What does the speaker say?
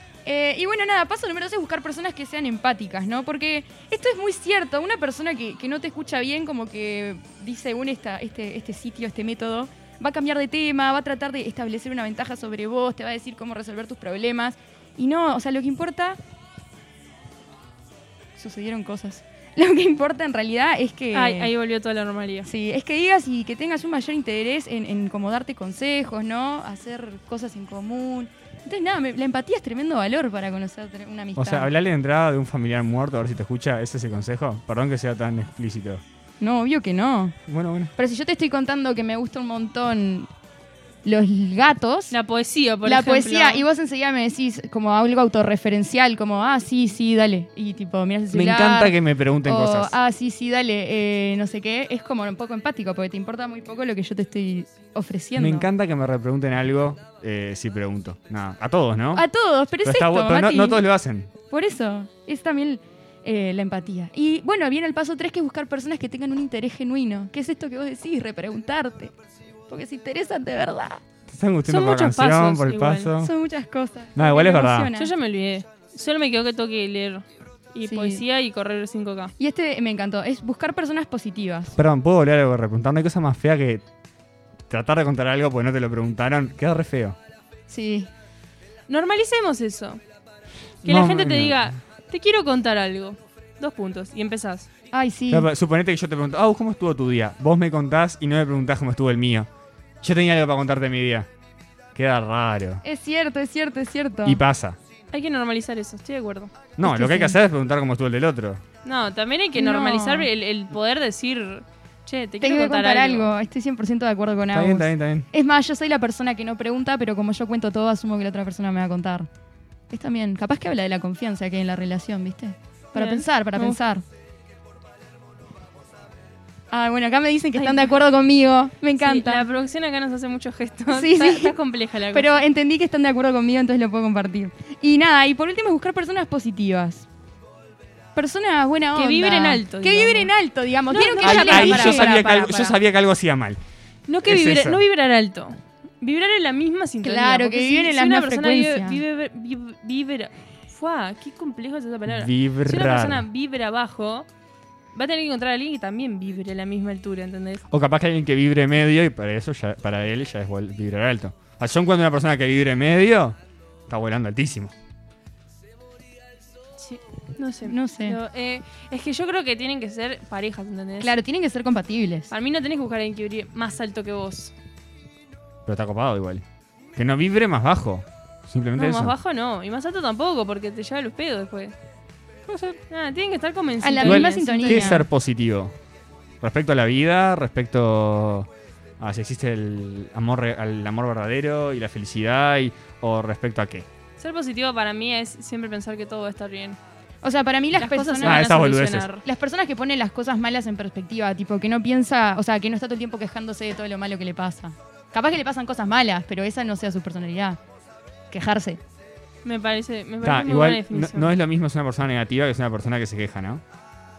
Eh, y bueno, nada, paso número dos es buscar personas que sean empáticas, ¿no? Porque esto es muy cierto. Una persona que, que no te escucha bien, como que dice, un esta, este, este sitio, este método, va a cambiar de tema, va a tratar de establecer una ventaja sobre vos, te va a decir cómo resolver tus problemas. Y no, o sea, lo que importa. Sucedieron cosas. Lo que importa en realidad es que. Ay, ahí volvió toda la normalidad. Sí, es que digas y que tengas un mayor interés en, en como darte consejos, ¿no? Hacer cosas en común. Entonces, nada, me- la empatía es tremendo valor para conocer tre- una amistad. O sea, hablarle de entrada de un familiar muerto, a ver si te escucha. ¿Ese es el consejo? Perdón que sea tan explícito. No, obvio que no. Bueno, bueno. Pero si yo te estoy contando que me gusta un montón los gatos, la, La poesía, por ejemplo. poesía, y vos enseguida me decís como algo autorreferencial, como, ah, sí, sí, dale. Y tipo, mirás el Me celular. encanta que me pregunten o, cosas. Ah, sí, sí, dale, eh, no sé qué. Es como un poco empático, porque te importa muy poco lo que yo te estoy ofreciendo. Me encanta que me repregunten algo eh, si pregunto. Nada, a todos, ¿no? A todos, Ah, pero, Pero es está esto, bu- pero no, Mati. no todos lo hacen. Por eso, es también eh, la empatía. Y bueno, viene el paso 3, que es buscar personas que tengan un interés genuino. ¿Qué es esto que vos decís? Repreguntarte. Porque se interesan de verdad. Te están gustando Son por la muchos canción, pasos por el igual. paso. Son muchas cosas. Ah. No, igual es Me verdad. emociona. Yo ya me olvidé. Solo me quedó que toque leer. Y Sí. poesía y correr 5K. Y este me encantó, es buscar personas positivas. Perdón, ¿puedo volver a preguntar? No hay cosa más fea que tratar de contar algo porque no te lo preguntaron. Queda re feo. Sí. Normalicemos eso. Que Más la o gente te menos. diga, te quiero contar algo. Dos puntos. Y empezás. Ay, sí. Claro, pero Suponete que yo te pregunto, ah, ¿cómo estuvo tu día? Vos me contás y no me preguntás cómo estuvo el mío. Yo tenía algo para contarte de mi día. Queda raro. Es cierto, es cierto, es cierto. Y pasa. Hay que normalizar eso, estoy de acuerdo. No, Es que lo que hay que sí. hacer es preguntar cómo estuvo el del otro. No, también hay que No. normalizar el, el poder decir, che, te Tengo quiero que contar, contar algo. algo. estoy 100% de acuerdo con Está Agus. bien, está bien, está bien. Es más, yo soy la persona que no pregunta, pero como yo cuento todo, asumo que la otra persona me va a contar. Es también, capaz que habla de la confianza que hay en la relación, ¿viste? Para Bien. pensar, para Me pensar. Ah, bueno, acá me dicen que están de acuerdo conmigo. Me Sí, encanta. la producción acá nos hace muchos gestos. Sí, está, sí. está compleja la cosa. Pero entendí que están de acuerdo conmigo, entonces lo puedo compartir. Y nada, y por último es buscar personas positivas. Personas buena Que onda. vibren alto, Que digamos. vibren alto, digamos. No, Vieron no, que Ay, haya Ahí, pará, ahí pará, yo, pará, sabía que pará, algo, yo pará. sabía que algo hacía mal. no que es vibrar, eso. no vibrar alto. Vibrar en la misma sintonía. Claro, porque que si- vibren en si la una misma persona frecuencia. Vive, vive- vibra. Fua, qué complejo es esa palabra. Si una persona Vibrar. vibra abajo, va a tener que encontrar a alguien que también vibre a la misma altura, ¿entendés? O capaz que alguien que vibre medio y para eso ya, para él ya es vol- vibrar alto. A John cuando una persona que vibre medio está volando altísimo. Sí, no sé. No sé. Pero, eh, es que yo creo que tienen que ser parejas, ¿entendés? Claro, tienen que ser compatibles. Para mí no tenés que buscar a alguien que vibre más alto que vos. Pero está copado igual. Que no vibre más bajo. Simplemente No, eso. más bajo no. Y más alto tampoco, porque te lleva los pedos después. No sé. Nada, tienen que estar convencidos. A la Igual, misma sintonía. ¿Qué es ser positivo? Respecto a la vida, respecto a si existe el amor, re- al amor verdadero y la felicidad, y- o respecto a qué. Ser positivo para mí es siempre pensar que todo va a estar bien. O sea, para mí las, Las personas... cosas se Ah, van a esas boludeces. solucionar. Las personas que ponen las cosas malas en perspectiva, tipo, que no piensa, o sea, que no está todo el tiempo quejándose de todo lo malo que le pasa. Capaz que le pasan cosas malas, pero esa no sea su personalidad. Quejarse. Me parece, me Ta, parece muy buena igual no, definición. no es lo mismo es una persona negativa que es una persona que se queja, ¿no?